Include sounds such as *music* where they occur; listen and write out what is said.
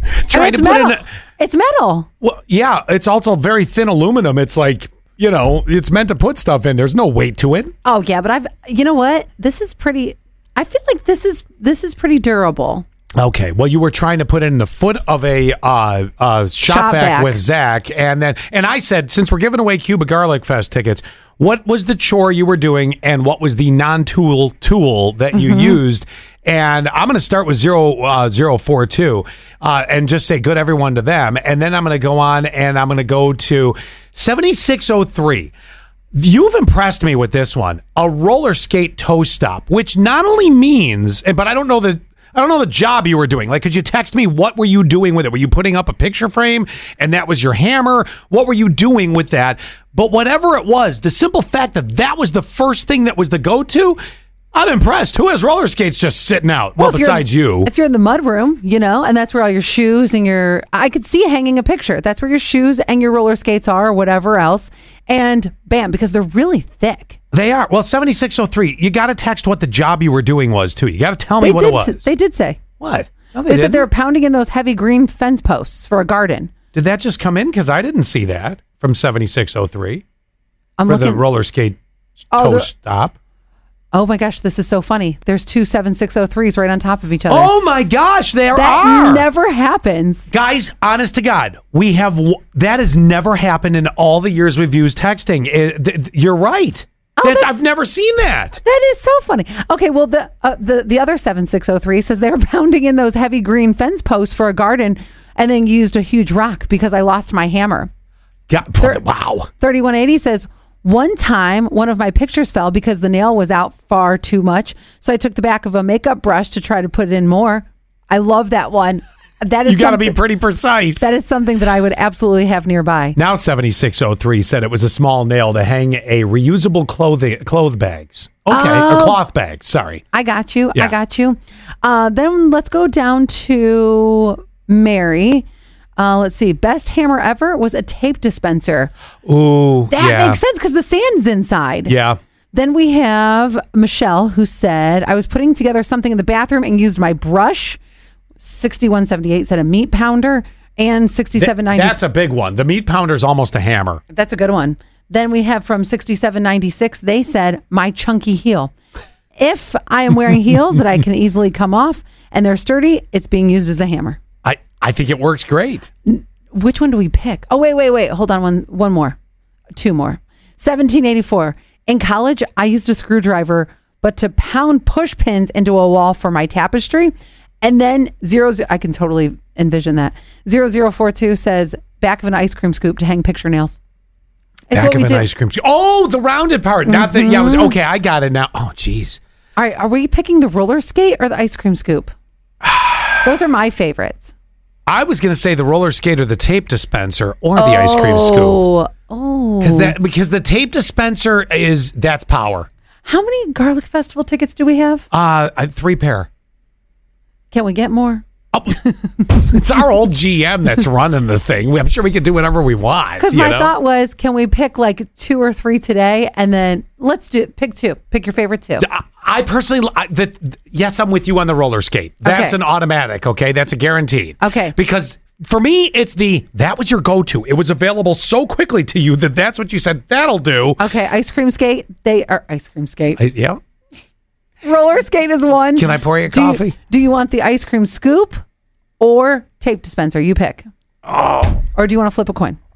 Trying it's to put in. metal. A, it's metal. well, yeah, it's also very thin aluminum. It's like you know, it's meant to put stuff in. There's no weight to it. Oh yeah, but I've you know what? This is pretty I feel like this is this is pretty durable. Okay. Well, you were trying to put in the foot of a uh, uh, shop, Shop vac vac. with Zach, and then and I said, since we're giving away Cuba Garlic Fest tickets, what was the chore you were doing, and what was the non-tool tool that you used? And I'm going to start with zero uh, zero four two, uh, and just say good everyone to them, and then I'm going to go on and I'm going to go to seventy six oh three. You've impressed me with this one. A roller skate toe stop, which not only means, but I don't know the I don't know the job you were doing. Like, could you text me what were you doing with it? Were you putting up a picture frame and that was your hammer? What were you doing with that? But whatever it was, the simple fact that that was the first thing that was the go-to, I'm impressed. Who has roller skates just sitting out? Well, if you're- besides you. If you're in the mud room, you know, and that's where all your shoes and your I could see hanging a picture. That's where your shoes and your roller skates are or whatever else. And bam, because they're really thick. They are. Well, 7603, you got to text what the job you were doing was, too. You got to tell me They what did it was. s- they did say. what? No, They said they didn't. were pounding in those heavy green fence posts for a garden. Did that just come in? Because I didn't see that from 7603 I'm for the looking. roller skate Oh, toe the- stop. oh my gosh, this is so funny. There's two 7603s right on top of each other. Oh my gosh, there that are. never happens. Guys, honest to God, we have w- that has never happened in all the years we've used texting. It- th- th- you're right. That's- Oh, that's- I've never seen that. That is so funny. Okay, well the uh, the the other 7603 says they're *laughs* pounding in those heavy green fence posts for a garden and then used a huge rock because I lost my hammer. Yeah, wow. 3180 says one time one of my pictures fell because the nail was out far too much, so I took the back of a makeup brush to try to put it in more. I love that one. That is You got to something- be pretty precise. That is something that I would absolutely have nearby. now 7603 said it was a small nail to hang a reusable clothing cloth bags. Okay, Oh. or cloth bags, sorry. I got you. Yeah. I got you. Uh, then let's go down to Mary. Uh, let's see. Best hammer ever was a tape dispenser. Ooh, That yeah. makes sense because the sand's inside. Yeah. Then we have Michelle who said, I was putting together something in the bathroom and used my brush. 6178 said a meat pounder and Th- 6790. That's a big one. The meat pounder's almost a hammer. That's a good one. Then we have from 6796, they said, my chunky heel. If I am wearing heels that I can easily come off and they're sturdy, it's being used as a hammer. I, I think it works great. Which one do we pick? Oh, wait, wait, wait. Hold on one one more. Two more. 1784. In college, I used a screwdriver, but to pound push pins into a wall for my tapestry. And then zero, I can totally envision that. 0042 says, back of an ice cream scoop to hang picture nails. It's Back of an ice cream. scoop. Oh, the rounded part. Not the yeah. I was, Mm-hmm. okay, I got it now. Oh, jeez. All right, are we picking the roller skate or the ice cream scoop? *sighs* Those are my favorites. I was gonna say the roller skate or the tape dispenser or the ice cream scoop. Oh, oh. Because that because the tape dispenser is that's power. How many garlic festival tickets do we have? Uh I- three pair. Can we get more? It's our old GM that's running the thing. We- I'm sure we can do whatever we *laughs* want. Because you my know? thought was, can we pick like two or three today, and then let's do pick two. Pick your favorite two. I- I personally, I, the, yes, I'm with you on the roller skate. That's Okay. an automatic, okay? That's a guaranteed. Okay. Because for me, it's the, that was your go to. It was available so quickly to you that that's what you said, that'll do. Okay, ice cream skate. They are ice cream skate. I- yeah. Roller skate is one. Can I pour you a Do coffee? do you want the ice cream scoop or tape dispenser? You pick. Oh. Or do you want to flip a coin?